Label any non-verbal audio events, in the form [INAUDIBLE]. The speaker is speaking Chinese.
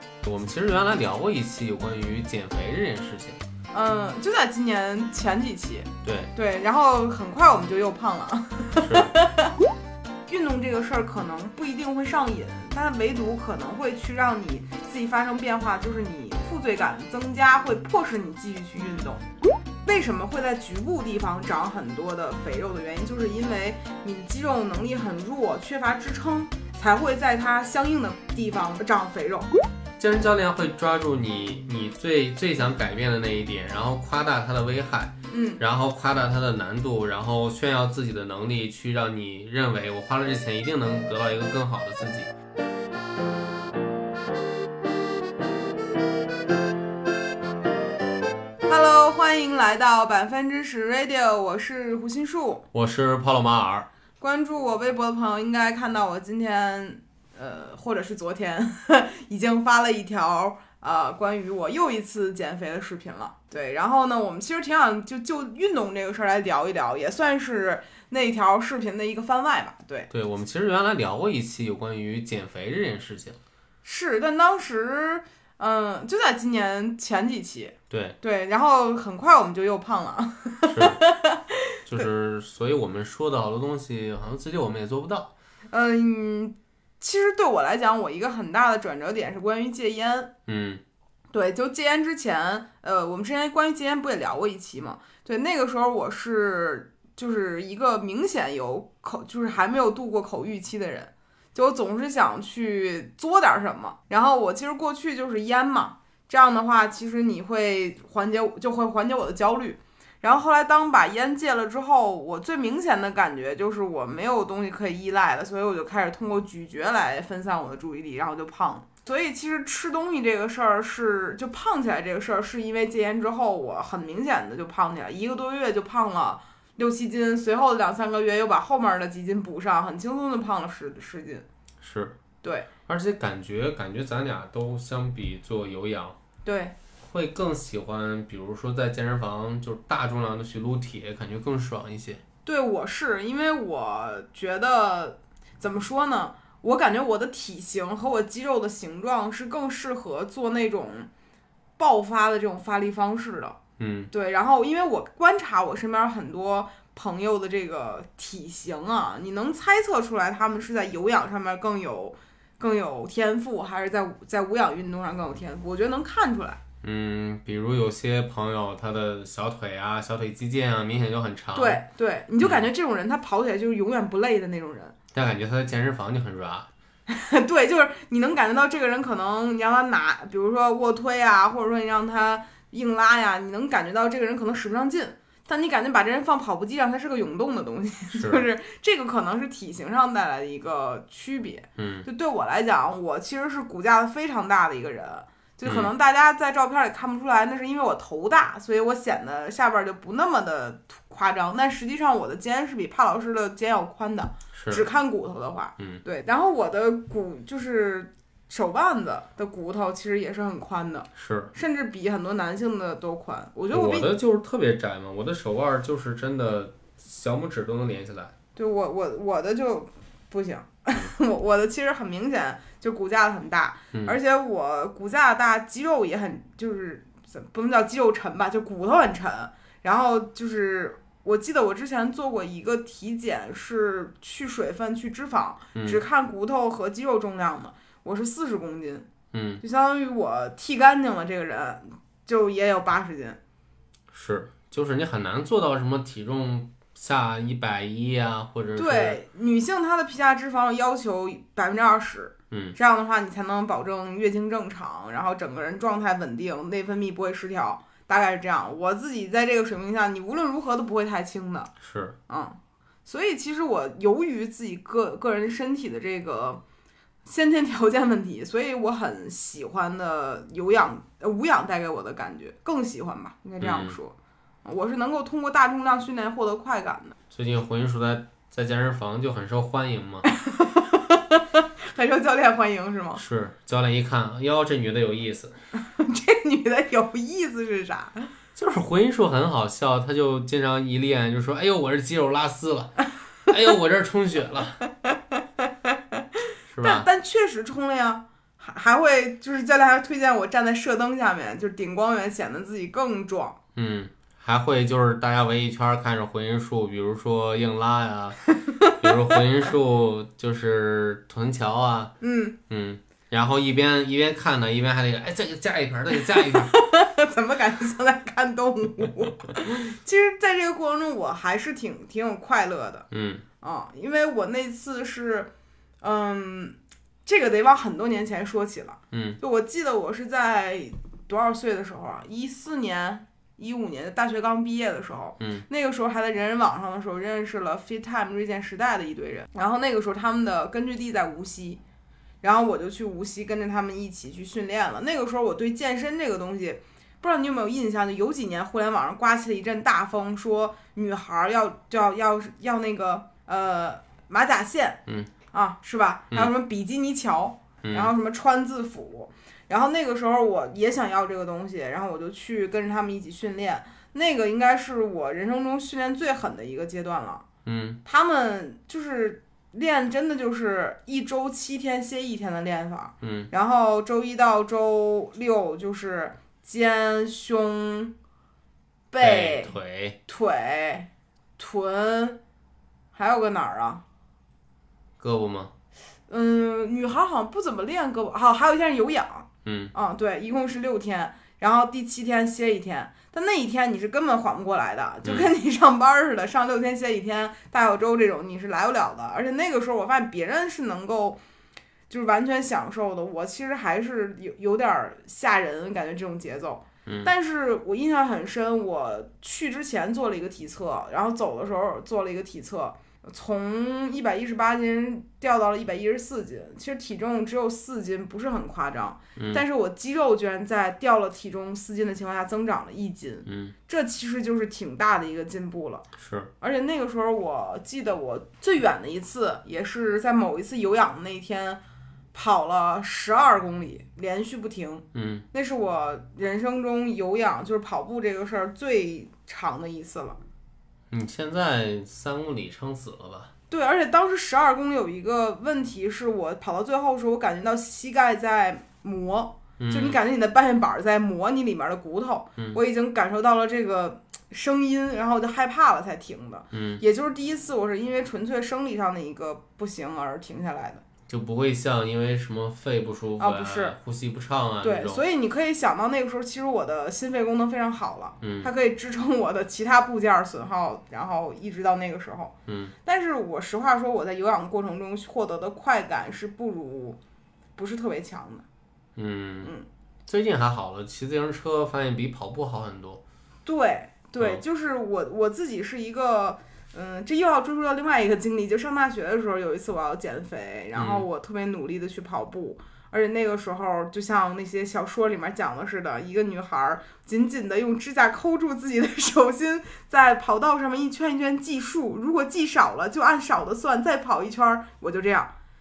我们其实原来聊过一期有关于减肥这件事情，嗯，就在今年前几期，对，对，然后很快我们就又胖了。 [LAUGHS] 是运动这个事儿可能不一定会上瘾，但唯独可能会去让你自己发生变化，就是你负罪感增加，会迫使你继续去运动。为什么会在局部地方长很多的肥肉的原因，就是因为你的肌肉能力很弱，缺乏支撑，才会在它相应的地方长肥肉。健身教练会抓住你你最最想改变的那一点，然后夸大它的危害，嗯，然后夸大它的难度，然后炫耀自己的能力，去让你认为我花了这钱一定能得到一个更好的自己。 Hello，欢迎来到百分之十 Radio，我是胡心树。我是帕洛马尔，关注我微博的朋友应该看到我今天，呃，或者是昨天 [LAUGHS] 已经发了一条呃关于我又一次减肥的视频了。对，然后呢，我们其实挺想就就运动这个事儿来聊一聊，也算是那条视频的一个番外吧。对，对我们其实原来聊过一期有关于减肥这件事情，是，但当时嗯、就在今年前几期，对，对，然后很快我们就又胖了。是，就是所以我们说的好多东西，好像自己我们也做不到。嗯，其实对我来讲，我一个很大的转折点是关于戒烟。嗯，对，就戒烟之前，呃，我们之前关于戒烟不也聊过一期嘛？对，那个时候我是就是一个明显有口，就是还没有度过口欲期的人，就我总是想去作点什么。然后我其实过去就是烟嘛，这样的话，其实你会缓解，就会缓解我的焦虑。然后后来当把烟戒了之后，我最明显的感觉就是我没有东西可以依赖了，所以我就开始通过咀嚼来分散我的注意力，然后就胖了。所以其实吃东西这个事儿是就胖起来这个事儿，是因为戒烟之后我很明显的就胖起来，一个多月就胖了六七斤，随后两三个月又把后面的几斤补上，很轻松就胖了十十斤。是，对，而且感觉感觉咱俩都相比做有氧，对，会更喜欢，比如说在健身房就是大重量的去撸铁，感觉更爽一些。对我是因为我觉得怎么说呢，我感觉我的体型和我肌肉的形状是更适合做那种爆发的这种发力方式的。嗯，对，然后因为我观察我身边很多朋友的这个体型啊，你能猜测出来他们是在有氧上面更有更有天赋，还是在无在无氧运动上更有天赋？我觉得能看出来。嗯，比如有些朋友他的小腿啊、小腿肌腱啊，明显就很长，，对对，你就感觉这种人他跑起来就是永远不累的那种人。但感觉他在健身房就很 ra。 [LAUGHS] 对，就是你能感觉到这个人可能你让他拿，比如说卧推啊，或者说你让他硬拉呀，你能感觉到这个人可能使不上劲。但你感觉把这人放跑步机上，他是个涌动的东西，是 [LAUGHS] 就是这个可能是体型上带来的一个区别。嗯，就对我来讲，我其实是骨架非常大的一个人，就可能大家在照片里看不出来，那是因为我头大，所以我显得下边儿就不那么的夸张。但实际上我的肩是比帕老师的肩要宽的，只是，看骨头的话，嗯，对。然后我的骨就是手腕子的骨头其实也是很宽的，是。甚至比很多男性的都宽。我觉得我我比的就是特别窄嘛，我的手腕就是真的小拇指都能连起来。对我我我的就不行， [LAUGHS] 我我的其实很明显就骨架很大，嗯而且我骨架大，肌肉也很就是怎不能叫肌肉沉吧，就骨头很沉。然后就是我记得我之前做过一个体检，是去水分去脂肪，嗯只看骨头和肌肉重量嘛，我是四十公斤，嗯，就相当于我剃干净了这个人。就也有八十斤，是，就是你很难做到什么体重下一百一啊，或者是，对女性她的皮下脂肪要求百分之二十，嗯，这样的话，你才能保证月经正常，然后整个人状态稳定，内分泌不会失调，大概是这样。我自己在这个水平下，你无论如何都不会太轻的，是，嗯。所以其实我由于自己个个人身体的这个先天条件问题，所以我很喜欢的有氧呃无氧带给我的感觉，更喜欢吧，应该这样嗯说。我是能够通过大重量训练获得快感的，最近胡云叔在在健身房就很受欢迎嘛，很受教练欢迎是吗？ [LAUGHS] 是，教练一看，哟，这女的有意思，这女的有意思是啥？就是回音术很好笑，他就经常一练就说：“哎呦，我这肌肉拉丝了，哎呦，我这儿充血了， [LAUGHS] 是但吧？”但确实冲了呀，还还会就是教练还推荐我站在射灯下面，就是顶光源，显得自己更壮。嗯，还会就是大家围一圈儿看着回音术，比如说硬拉呀、 [LAUGHS] 比如回音术就是臀桥啊，嗯，嗯，然后一边一边看呢，一边还得哎再给加一盘儿，再给加 [LAUGHS] 一盘儿，怎么感觉像在看动物？其实，在这个过程中，我还是挺挺有快乐的嗯啊、因为我那次是，嗯，这个得往很多年前说起了。嗯，就我记得我是在多少岁的时候啊？一四年、一五年，大学刚毕业的时候，嗯，那个时候还在人人网上的时候，认识了 Fit Time 锐健时代的一堆人。然后那个时候他们的根据地在无锡，然后我就去无锡跟着他们一起去训练了。那个时候我对健身这个东西。不知道你有没有印象？就有几年互联网上刮起了一阵大风，说女孩儿要就要要要那个呃马甲线，嗯啊是吧？嗯还有什么比基尼桥，然嗯后什么穿字符，然后那个时候我也想要这个东西，然后我就去跟着他们一起训练。那个应该是我人生中训练最狠的一个阶段了。嗯他们就是练，真的就是一周七天歇一天的练法，嗯然后周一到周六就是肩、胸、背、哎腿腿、臀，还有个哪儿啊？胳膊吗？嗯，女孩好像不怎么练胳膊，好，还有一天是有氧。嗯嗯，对，一共是六天，然后第七天歇一天，但那一天你是根本缓不过来的，就跟你上班似的，上六天歇一天，大小周这种你是来不了的。而且那个时候我发现别人是能够，就是完全享受的，我其实还是有有点儿吓人，感觉这种节奏。嗯但是我印象很深，我去之前做了一个体测，然后走的时候做了一个体测，从一百一十八斤掉到了一百一十四斤，其实体重只有四斤，不是很夸张。嗯但是我肌肉居然在掉了体重四斤的情况下增长了一斤，嗯，这其实就是挺大的一个进步了。是，而且那个时候我记得我最远的一次也是在某一次有氧的那一天，跑了十二公里，连续不停。嗯那是我人生中有氧就是跑步这个事儿最长的一次了。你现在三公里撑死了吧？对，而且当时十二公里有一个问题是我跑到最后的时候，我感觉到膝盖在磨，嗯就你感觉你的半月板儿在磨你里面的骨头，嗯我已经感受到了这个声音，然后我就害怕了才停的。嗯，也就是第一次，我是因为纯粹生理上的一个不行而停下来的。就不会像因为什么肺不舒服啊不是呼吸不畅啊这对，种。所以你可以想到那个时候，其实我的心肺功能非常好了，嗯它可以支撑我的其他部件儿损耗，然后一直到那个时候。嗯但是我实话说，我在有氧过程中获得的快感是不如，不是特别强的。嗯嗯，最近还好了，骑自行车发现比跑步好很多。对对，嗯就是我我自己是一个，嗯，这又要追溯到另外一个经历，就上大学的时候，有一次我要减肥，然后我特别努力的去跑步。而且那个时候，就像那些小说里面讲的似的，一个女孩儿紧紧的用指甲抠住自己的 [LAUGHS] 手心，在跑道上面一圈一圈计数，如果计少了就按少的算，再跑一圈儿，我就这样。